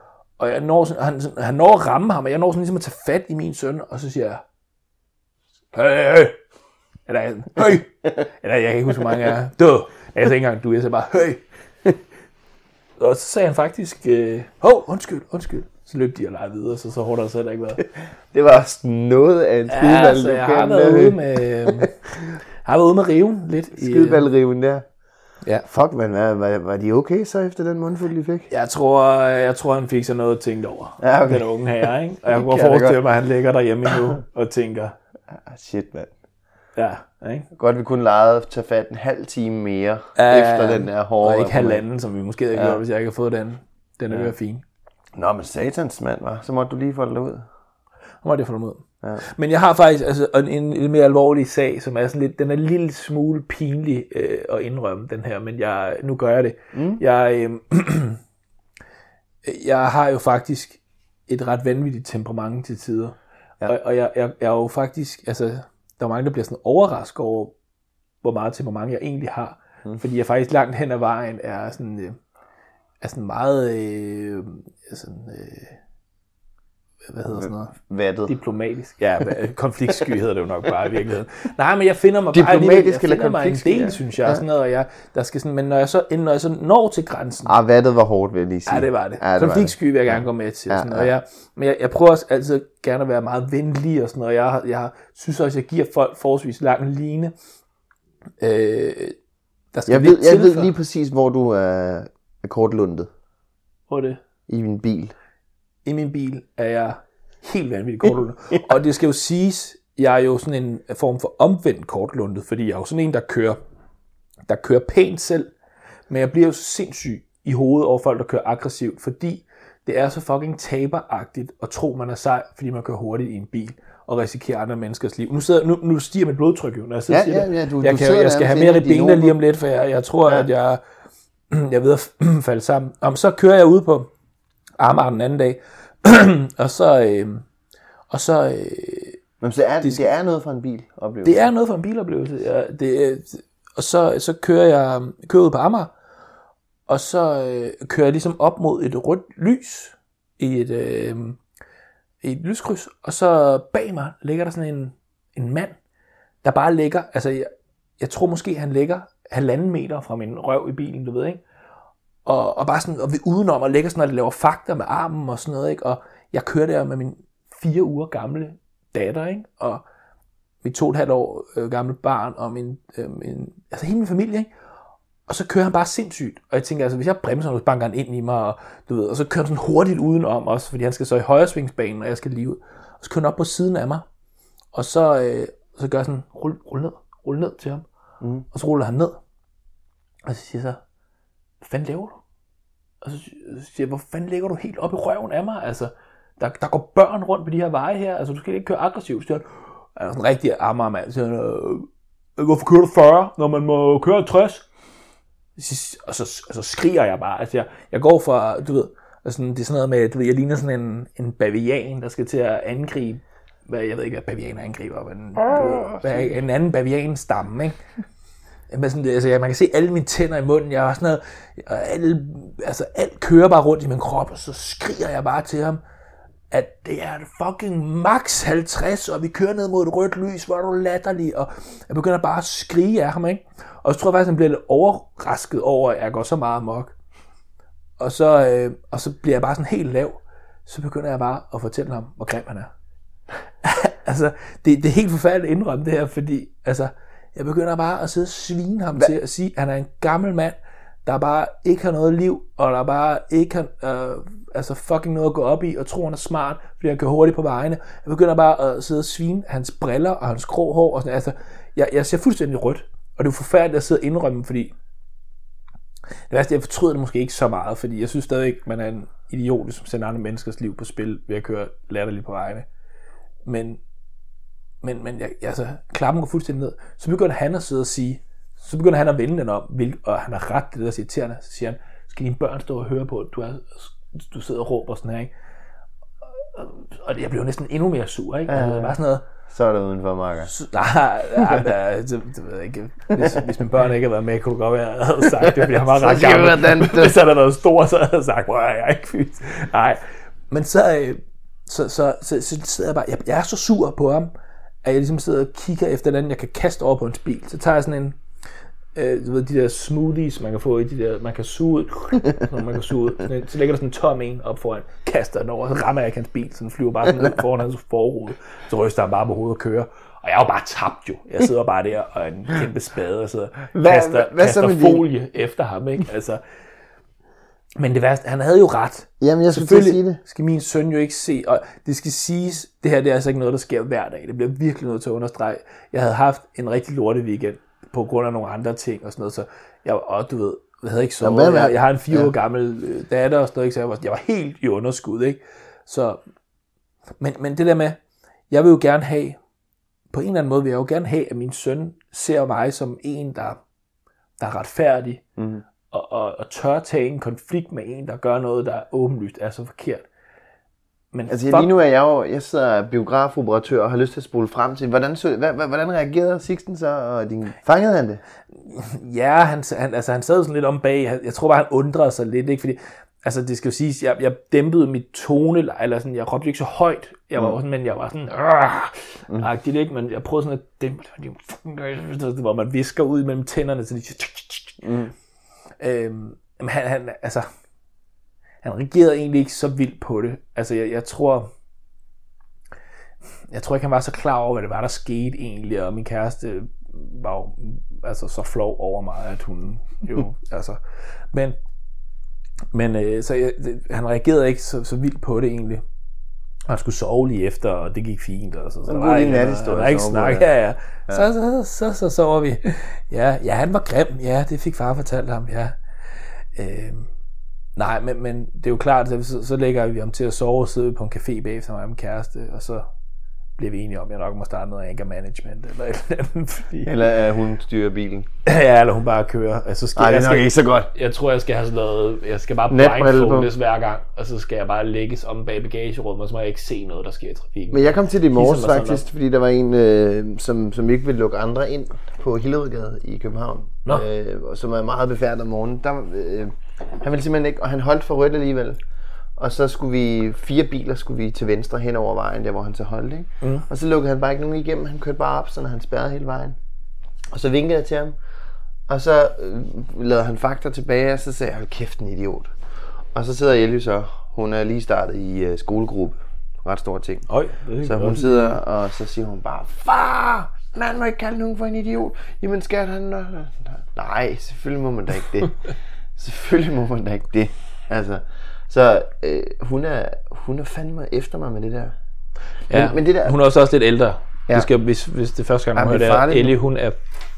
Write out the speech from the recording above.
Og jeg når sådan, han, sådan, han når at ramme ham, og jeg når sådan ligesom at tage fat i min søn, og så siger jeg, hey, hey. Eller, hey. Eller jeg kan ikke huske, hvor mange er. Du. Jeg sagde ikke engang du, jeg sagde bare, hey. Og så sagde han faktisk, øh, hov, undskyld, undskyld. Så løb de og legede videre, så så hårdt har det heller ikke været. Det var også noget af en Ja, skideball, altså, du jeg har været ude med, øh, har været ude med riven lidt. øh, Skideballriven der. Ja. Fuck, man, var, var, var de okay så efter den mundfuld, de fik? Jeg tror, jeg tror, han fik sig noget at tænke over. Ja, okay. Den unge herre, ikke? Og jeg kunne forestille mig, at han ligger derhjemme nu og tænker, Ah, shit, mand. Ja, ikke? Godt, vi kunne lege at tage fat en halv time mere Ja, efter den der hårde... Og ikke halvanden, som vi måske havde gjort, hvis jeg ikke havde fået den. Den er ja. fin. Nå, men satans mand, var. Så måtte du lige få det ud. Nu var det for ud. Ja. Men jeg har faktisk altså, en, en, en mere alvorlig sag, som er sådan lidt, den er en lille smule pinlig øh, at indrømme, den her, men jeg, nu gør jeg det. Mm. Jeg, øh, jeg har jo faktisk et ret vanvittigt temperament til tider. Ja. Og, og jeg, jeg, jeg er jo faktisk, altså, der er mange, der bliver sådan overrasket over, hvor meget temperament jeg egentlig har. Mm. Fordi jeg faktisk langt hen ad vejen er sådan, øh, er sådan meget, øh, sådan, øh, hvad hedder sådan noget? Vattet. Diplomatisk. Ja, konfliktsky hedder det jo nok bare i virkeligheden. Nej, men jeg finder mig bare Diplomatisk alligevel- jeg eller finder mig en del, ja. synes jeg. Sådan noget, og jeg der skal sådan, men når jeg, så, når jeg så når til grænsen, Ah, vattet var hårdt, vil jeg lige sige. Ja, det var det. Ja, Ja, det var Konfliktsky vil jeg gerne gå med til. Ja, Ja, sådan, ja. og jeg, men jeg, jeg prøver også altid gerne at være meget venlig og sådan noget. Jeg, jeg synes også, jeg giver folk forholdsvis lang line. Øh, der skal Jeg ved, jeg ved lige præcis, hvor du er, er kortlundet Hvor er det? i min bil. I min bil er jeg helt vanvittigt kortlundet. Og det skal jo siges, jeg er jo sådan en form for omvendt kortlundet, fordi jeg er jo sådan en, der kører, der kører pænt selv, men jeg bliver jo så sindssyg i hovedet over folk, der kører aggressivt, fordi det er så fucking taberagtigt at tro, man er sej, fordi man kører hurtigt i en bil og risikerer andre menneskers liv. Nu, sidder, nu, nu stiger mit blodtryk jo, når jeg sidder Ja, ja, ja, du- jeg, du kan, jeg skal have mere i ribena dine lige om lidt, for jeg, jeg tror, ja. at jeg, jeg er ved at falde sammen. Om så kører jeg ud på Amager den anden dag, og så, øh, og så øh, Men så er, det, det er noget for en bil, oplevelse. det er noget for en biloplevelse. Ja, det, er- og så, så kører jeg kører ud på Amager, og så øh, kører jeg ligesom op mod et rødt lys i et, øh, i et lyskryds, og så bag mig ligger der sådan en, en mand, der bare ligger, altså jeg, jeg tror måske han ligger halvanden meter fra min røv i bilen, du ved ikke, og, og bare sådan, og ved udenom og ligger sådan og laver fakta med armen og sådan noget, ikke? og jeg kører der med min fire uger gamle datter, ikke? og mit to og et halvt år øh, gamle barn, og min, øh, min, altså hele min familie, ikke? Og så kører han bare sindssygt. Og jeg tænker, altså, hvis jeg bremser, så banker han ind i mig, og, du ved, og så kører han sådan hurtigt udenom også, fordi han skal så i højre svingsbanen, og jeg skal lige ud. Og så kører han op på siden af mig, og så, øh, så gør jeg sådan, rul, rul ned, rul ned til ham. Mm. Og så ruller han ned. Og så siger jeg så, hvad fanden laver du? Og så siger jeg, hvor fanden ligger du helt op i røven af mig? Altså, der, der går børn rundt på de her veje her. Altså, du skal ikke køre aggressivt. Så siger han, han er sådan en rigtig ammermand. Så siger han, øh, øh, hvorfor kører du 40, når man må køre 60? Og så, og så skriger jeg bare. Altså, jeg, jeg går fra, du ved, altså, det er sådan noget med, du ved, jeg ligner sådan en, en bavian, der skal til at angribe hvad, jeg ved ikke, hvad bavianer angriber, men du, hvad, en anden bavian stamme, ikke? Jamen sådan, altså, ja, man kan se alle mine tænder i munden, jeg har sådan noget, og alle, altså, alt kører bare rundt i min krop, og så skriger jeg bare til ham, at det er fucking max 50, og vi kører ned mod et rødt lys, hvor er du latterlig, og jeg begynder bare at skrige af ham, ikke? Og så tror jeg faktisk, han bliver lidt overrasket over, at jeg går så meget amok. Og så, øh, og så bliver jeg bare sådan helt lav. Så begynder jeg bare at fortælle ham, hvor grim han er. altså, det, det er helt forfærdeligt at indrømme det her, fordi altså, jeg begynder bare at sidde og svine ham Hva? til at sige, at han er en gammel mand, der bare ikke har noget liv, og der bare ikke har øh, altså fucking noget at gå op i, og tror han er smart, fordi han kører hurtigt på vejene. Jeg begynder bare at sidde og svine hans briller og hans grå hår, og sådan, altså, jeg, jeg ser fuldstændig rødt, og det er forfærdeligt at sidde og indrømme, fordi det værste, jeg fortryder det måske ikke så meget, fordi jeg synes stadigvæk, man er en idiot, som sender andre menneskers liv på spil ved at køre latterligt på vejene. Men, men, men jeg, altså, klappen går fuldstændig ned. Så begynder han at sidde og sige, så begynder han at vende den om, hvil, og han har ret, det der er irriterende. Så siger han, skal dine børn stå og høre på, at du, er, du sidder og råber sådan her, ikke? Og jeg blev næsten endnu mere sur, ikke? Altså, det var sådan noget, så er det udenfor, Marker. Nej, nej, nej det, det, ved jeg ikke. Hvis, hvis mine børn ikke havde været med, kunne du godt være, at have sagt det, han var ret gammel. Hvis han havde været stor, så havde jeg sagt, hvor jeg er ikke fysisk. Nej, men så, øh, så, så, så, så sidder jeg bare, jeg, jeg er så sur på ham, at jeg ligesom sidder og kigger efter den, jeg kan kaste over på en bil. Så tager jeg sådan en, øh, du ved, de der smoothies, man kan få i de der, man kan suge ud, så man kan suge ud. Så lægger der sådan en tom en op foran, kaster den over, så rammer jeg ikke hans bil, så den flyver bare sådan ned foran hans forrude. Så ryster han bare på hovedet og kører. Og jeg er jo bare tabt jo. Jeg sidder bare der og en kæmpe spade og sidder hvad, kaster, hvad, hvad kaster folie din? efter ham, ikke? Altså, men det værste, han havde jo ret. Jamen, jeg skal sige det. skal min søn jo ikke se, og det skal siges, det her det er altså ikke noget, der sker hver dag. Det bliver virkelig nødt til at understrege. Jeg havde haft en rigtig lorte weekend på grund af nogle andre ting og sådan noget, så jeg var, og du ved, jeg havde ikke så jeg, jeg har en fire ja. år gammel øh, datter og sådan noget, så jeg var, jeg var helt i underskud, ikke? Så, men, men det der med, jeg vil jo gerne have, på en eller anden måde vil jeg jo gerne have, at min søn ser mig som en, der, der er retfærdig, mm og, og, og tør tage en konflikt med en, der gør noget, der åbenlyst er så forkert. Men altså, fuck... lige nu er jeg jo, jeg sidder biografoperatør og har lyst til at spole frem til, hvordan, så, hvordan reagerede Sixten så, og din, fangede han det? Ja, han, han, altså, han sad sådan lidt om bag, jeg tror bare, han undrede sig lidt, ikke? fordi altså det skal jo siges, jeg, jeg dæmpede mit tone, eller sådan, jeg råbte ikke så højt, jeg var mm. sådan, men jeg var sådan, mm. agtigt, ikke? men jeg prøvede sådan at dæmpe hvor man visker ud mellem tænderne, så de mm. Øhm, han, han, altså, han reagerede egentlig ikke så vildt på det. Altså, jeg, jeg tror, jeg tror ikke, han var så klar over, hvad det var, der skete egentlig, og min kæreste var jo altså, så flov over mig, at hun jo, altså, men, men øh, så jeg, han reagerede ikke så, så vildt på det egentlig. Han skulle sove lige efter, og det gik fint. Og så, så der var ikke, der var ikke snak. Ja, ja. Så, så, så, så, så sover vi. Ja, ja, han var grim. Ja, det fik far fortalt ham. Ja. Øh, nej, men, men det er jo klart, så, så lægger vi ham til at sove og sidde på en café bagefter med min kæreste, og så bliver vi enige om, at jeg nok må starte noget anger management eller et eller andet. Fordi... Eller at hun styrer bilen. ja, eller hun bare kører. Altså, skal, Ej, det er nok skal, ikke så godt. Jeg tror, jeg skal have sådan noget, jeg skal bare blindfoldes hver gang, og så skal jeg bare lægges om bag bagagerummet, og så må jeg ikke se noget, der sker i trafikken. Men jeg kom til det i morges faktisk, fordi der var en, øh, som, som ikke ville lukke andre ind på Hillerødgade i København. Nå. Øh, som er meget befærdet om morgenen. Der, øh, han ville simpelthen ikke, og han holdt for rødt alligevel. Og så skulle vi, fire biler skulle vi til venstre hen over vejen, der hvor han så holdt, ikke? Mm. Og så lukkede han bare ikke nogen igennem, han kørte bare op, så han spærrede hele vejen. Og så vinkede jeg til ham, og så øh, lavede han fakta tilbage, og så sagde jeg, hold kæft en idiot. Og så sidder Ellie så, hun er lige startet i øh, skolegruppe, ret stor ting. Øj, så hun sidder, og så siger hun bare, far, man må ikke kalde nogen for en idiot. Jamen skal han... Nej, selvfølgelig må man da ikke det. selvfølgelig må man da ikke det. Altså, så øh, hun, er, hun er fandme efter mig med det der. Ja, men, men det der, hun er også, også lidt ældre. Ja. Det skal, hvis, hvis det første gang, hun hører det, Ellie, hun er